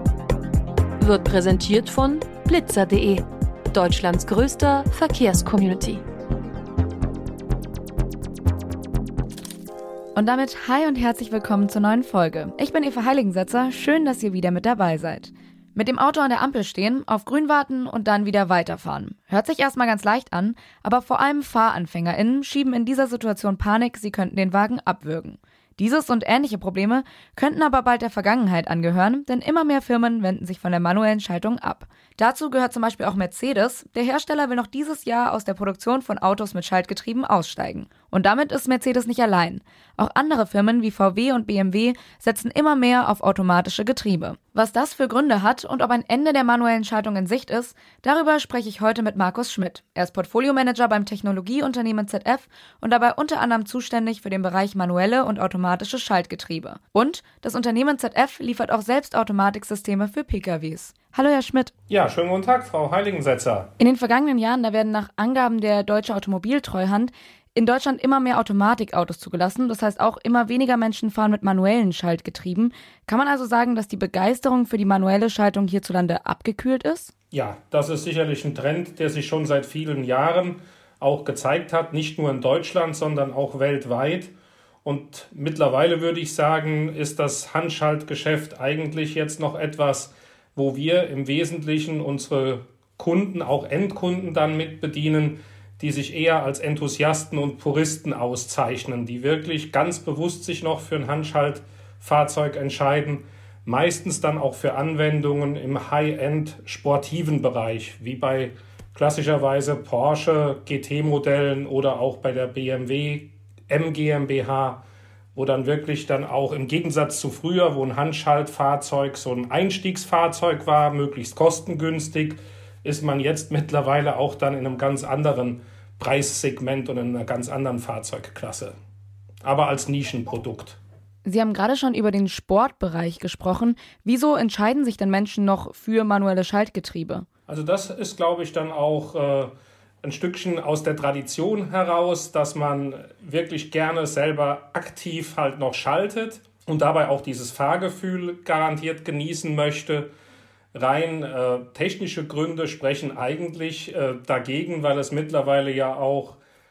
wird präsentiert von blitzer.de, Deutschlands größter Verkehrscommunity. Und damit hi und herzlich willkommen zur neuen Folge. Ich bin Eva Heiligensetzer, schön, dass ihr wieder mit dabei seid. Mit dem Auto an der Ampel stehen, auf Grün warten und dann wieder weiterfahren. Hört sich erstmal ganz leicht an, aber vor allem FahranfängerInnen schieben in dieser Situation Panik, sie könnten den Wagen abwürgen. Dieses und ähnliche Probleme könnten aber bald der Vergangenheit angehören, denn immer mehr Firmen wenden sich von der manuellen Schaltung ab. Dazu gehört zum Beispiel auch Mercedes. Der Hersteller will noch dieses Jahr aus der Produktion von Autos mit Schaltgetrieben aussteigen. Und damit ist Mercedes nicht allein. Auch andere Firmen wie VW und BMW setzen immer mehr auf automatische Getriebe. Was das für Gründe hat und ob ein Ende der manuellen Schaltung in Sicht ist, darüber spreche ich heute mit Markus Schmidt. Er ist Portfoliomanager beim Technologieunternehmen ZF und dabei unter anderem zuständig für den Bereich manuelle und automatische Schaltgetriebe. Und das Unternehmen ZF liefert auch selbst Automatiksysteme für PKWs. Hallo, Herr Schmidt. Ja, schönen guten Tag, Frau Heiligensetzer. In den vergangenen Jahren, da werden nach Angaben der Deutsche Automobiltreuhand in Deutschland immer mehr Automatikautos zugelassen. Das heißt, auch immer weniger Menschen fahren mit manuellen Schaltgetrieben. Kann man also sagen, dass die Begeisterung für die manuelle Schaltung hierzulande abgekühlt ist? Ja, das ist sicherlich ein Trend, der sich schon seit vielen Jahren auch gezeigt hat, nicht nur in Deutschland, sondern auch weltweit. Und mittlerweile würde ich sagen, ist das Handschaltgeschäft eigentlich jetzt noch etwas, wo wir im Wesentlichen unsere Kunden, auch Endkunden dann mit bedienen, die sich eher als Enthusiasten und Puristen auszeichnen, die wirklich ganz bewusst sich noch für ein Handschaltfahrzeug entscheiden, meistens dann auch für Anwendungen im High-End sportiven Bereich, wie bei klassischerweise Porsche GT-Modellen oder auch bei der BMW M GmbH, wo dann wirklich dann auch im Gegensatz zu früher, wo ein Handschaltfahrzeug so ein Einstiegsfahrzeug war, möglichst kostengünstig, ist man jetzt mittlerweile auch dann in einem ganz anderen Preissegment und in einer ganz anderen Fahrzeugklasse. Aber als Nischenprodukt. Sie haben gerade schon über den Sportbereich gesprochen. Wieso entscheiden sich denn Menschen noch für manuelle Schaltgetriebe? Also das ist, glaube ich, dann auch äh, ein Stückchen aus der Tradition heraus, dass man wirklich gerne selber aktiv halt noch schaltet und dabei auch dieses Fahrgefühl garantiert genießen möchte. Rein äh, technische Gründe sprechen eigentlich äh, dagegen, weil es mittlerweile ja auch